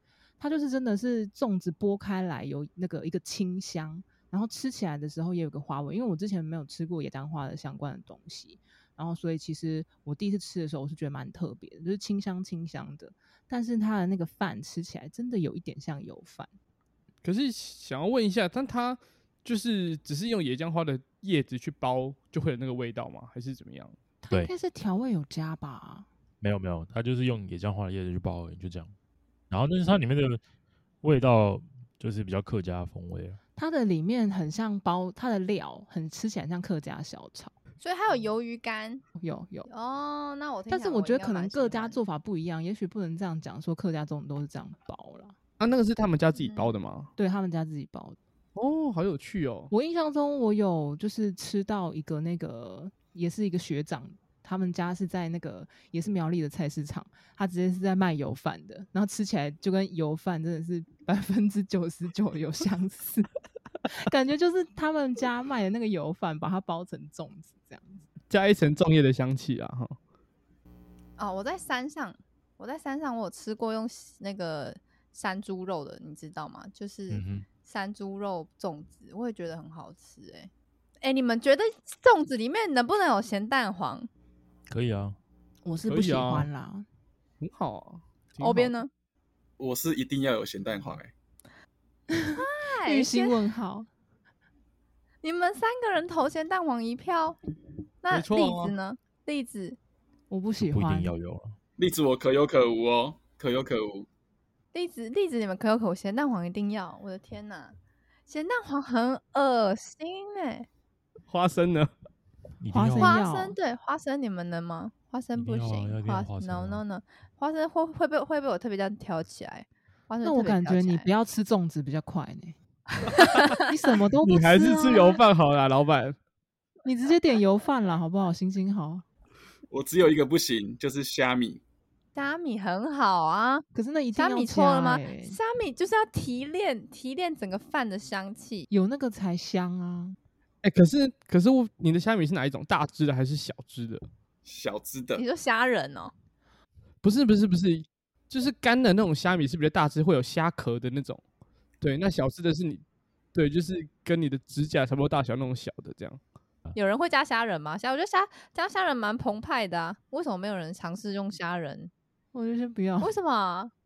它就是真的是粽子剥开来有那个一个清香，然后吃起来的时候也有个花味，因为我之前没有吃过野姜花的相关的东西，然后所以其实我第一次吃的时候，我是觉得蛮特别的，就是清香清香的，但是它的那个饭吃起来真的有一点像油饭，可是想要问一下，但它就是只是用野姜花的叶子去包，就会有那个味道吗？还是怎么样？它对应该是调味有加吧？没有没有，它就是用野姜花的叶子去包而已，就这样。然后但是它里面的味道就是比较客家风味啊，它的里面很像包，它的料很吃起来像客家小炒，所以还有鱿鱼干有有。哦。那我嗯听但起是来我觉得应该可能蛮喜各家欢做法不一样，也许不能这样讲，说客家粽都是这样包啦。啊，那个是他们家自己包的吗？对他们家自己包的。哦，好有趣哦。我印象中，我有就是吃到一个那个，也是一个学长，他们家是在那个也是苗栗的菜市场，他直接是在卖油饭的，然后吃起来就跟油饭真的是 百分之九十九有相似，感觉就是他们家卖的那个油饭，把它包成粽子这样子。加一层粽叶的香气啊，哈。哦。我在山上，我在山上我有吃过用那个山猪肉的，你知道吗？就是嗯哼山猪肉粽子，我也觉得很好吃哎、欸。哎、你们觉得粽子里面能不能有咸蛋黄？可以啊。我是可不以喜啊欢啦，很好啊。挺好欧边？呢？我是一定要有咸蛋黄哎、玉哎心先问号。你们三个人投咸蛋黄一票，那没错栗啊子呢？栗子，我不喜不一欢定，要有啊了。栗子我可有可无哦，可有可无。栗子，栗子，你们可有口咸蛋黄一定要！我的天哪，咸蛋黄很恶心哎、花生呢？一定花生要要啊花生对花生你们能吗？花生一不定要啊要行，一定要花花生 no 啊 no no，花生会会被会被我特别这样挑起来。花生那特我别感挑觉起你 来不要吃粽子比较快呢、你什么都不你还是吃啊油，饭好啦，老板。你直接点油饭啦，好不好？行行好，我只有一个不行，就是虾米。虾米很好啊，可是那一定虾要米错了吗加欸？虾米就是要提炼提炼整个饭的香气，有那个才香啊！哎、可是可是我你的虾米是哪一种？大只的还是小只的？小只的你，说虾仁哦，不是不是不是，就是干的那种虾米是比较大只，会有虾壳的那种。对，那小只的是你，对，就是跟你的指甲差不多大小那种小的这样。有人会加虾仁吗？虾，我觉得虾加虾仁蛮澎湃的啊，为什么没有人尝试用虾仁？ 我就先不要，为什么啊